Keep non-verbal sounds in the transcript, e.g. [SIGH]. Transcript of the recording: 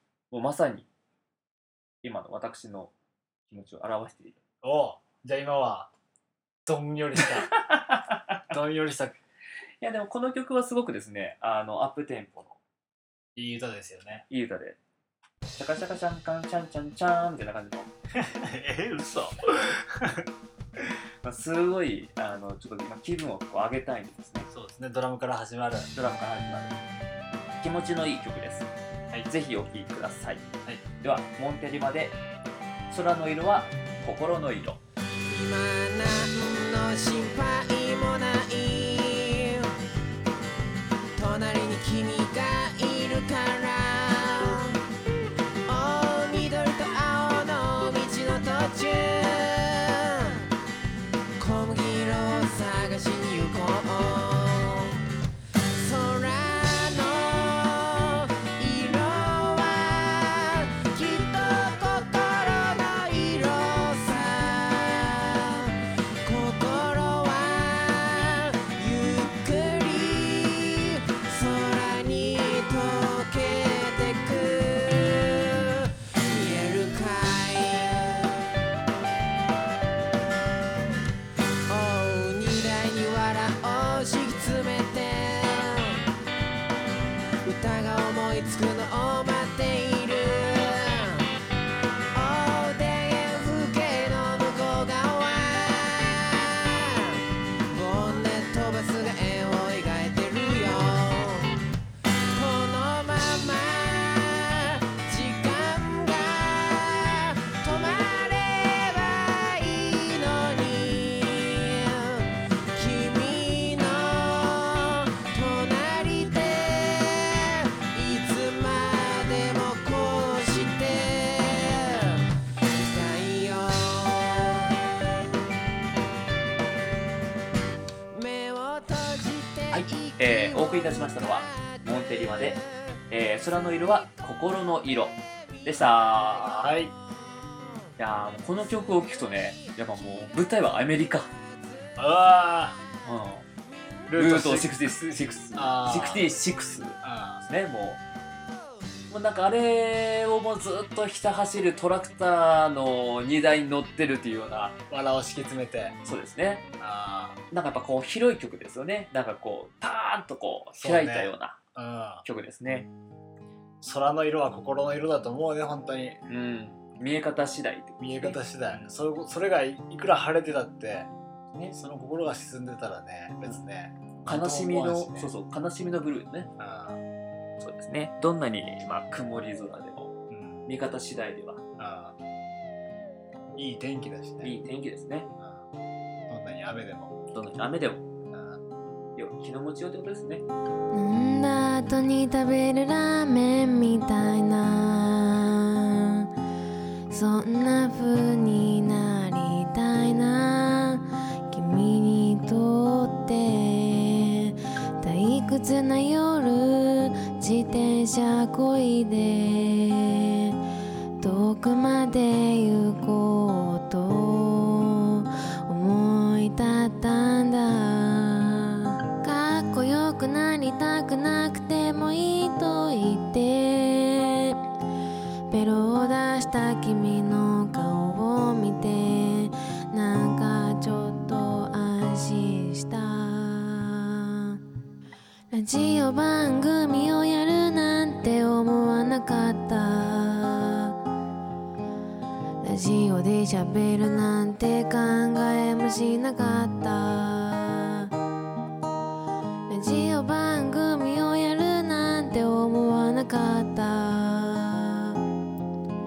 もうまさに今の私の気持ちを表している。おうじゃあ今はどんよりしたどんよりしたいいやでもこの曲はすごくですね、あのアップテンポのい歌ですよねいい歌で、シャカシャカシャンカンチャンチャンチャンみたいな感じの、 [LAUGHS] え嘘まあ、すごいあのちょっと今気分をこう上げたいんですね。そうですねドラムから始まるドラムから始まる気持ちのいい曲です、はいぜひお聴きください、いではモンテリマで空の色は心の色今何の心配もない隣に君がいるから青緑と青の道の途中小麦色を探しに行こう空の色はきっと心の色さ心はゆっくり空に溶けてく見えるかい「おう荷台に藁を敷き詰めて」「歌が思いつくのを待っている」「おう田園風景の向こう側」「ボンネットバスが円を描いてるよ」「このまま時間が止まればいいのに」「君の隣でいつまでもこうしていたいよ」「目を閉じて」はいえーお送りいたしましたのはモンテリマでえー空の色は心の色でしたはいいやーもうこの曲を聴くとねやっぱもう舞台はアメリカ、あうーん、ルートシック66あー66であすねもうもうなんかあれをもうずっとひた走るトラクターの荷台に乗ってるというようなー藁を敷き詰めてそうですねあなんかやっぱこう広い曲ですよねなんかこうパーンとこう開いたようなあ曲ですねうん空の色は心の色だと思うね本当にうん見え方次第ってことですね見え方次第それそれがいいくら晴れてたってねその心が沈んでたらね別にね悲しみの、なんとも思わんしねそうそう悲しみのブルーねうんそうですねどんなに、まあ、曇り空でもうん見方次第ではうんいい天気だしねいい天気ですねうんどんなに雨でもどんなに雨でもうんよ気の持ちようってことですね飲んだ後に食べるラーメンみたいなそんな風になりたいな君にとって退屈な夜自転車こいで遠くまで行こうと思い立ったんだかっこよくなりたくなくてもいいと言ってベロを出した君の顔を見てなんかちょっと安心したラジオ番組をやるなんて思わなかったラジオで喋るなんて考えもしなかったラジオ番組をやるなんて思わなかった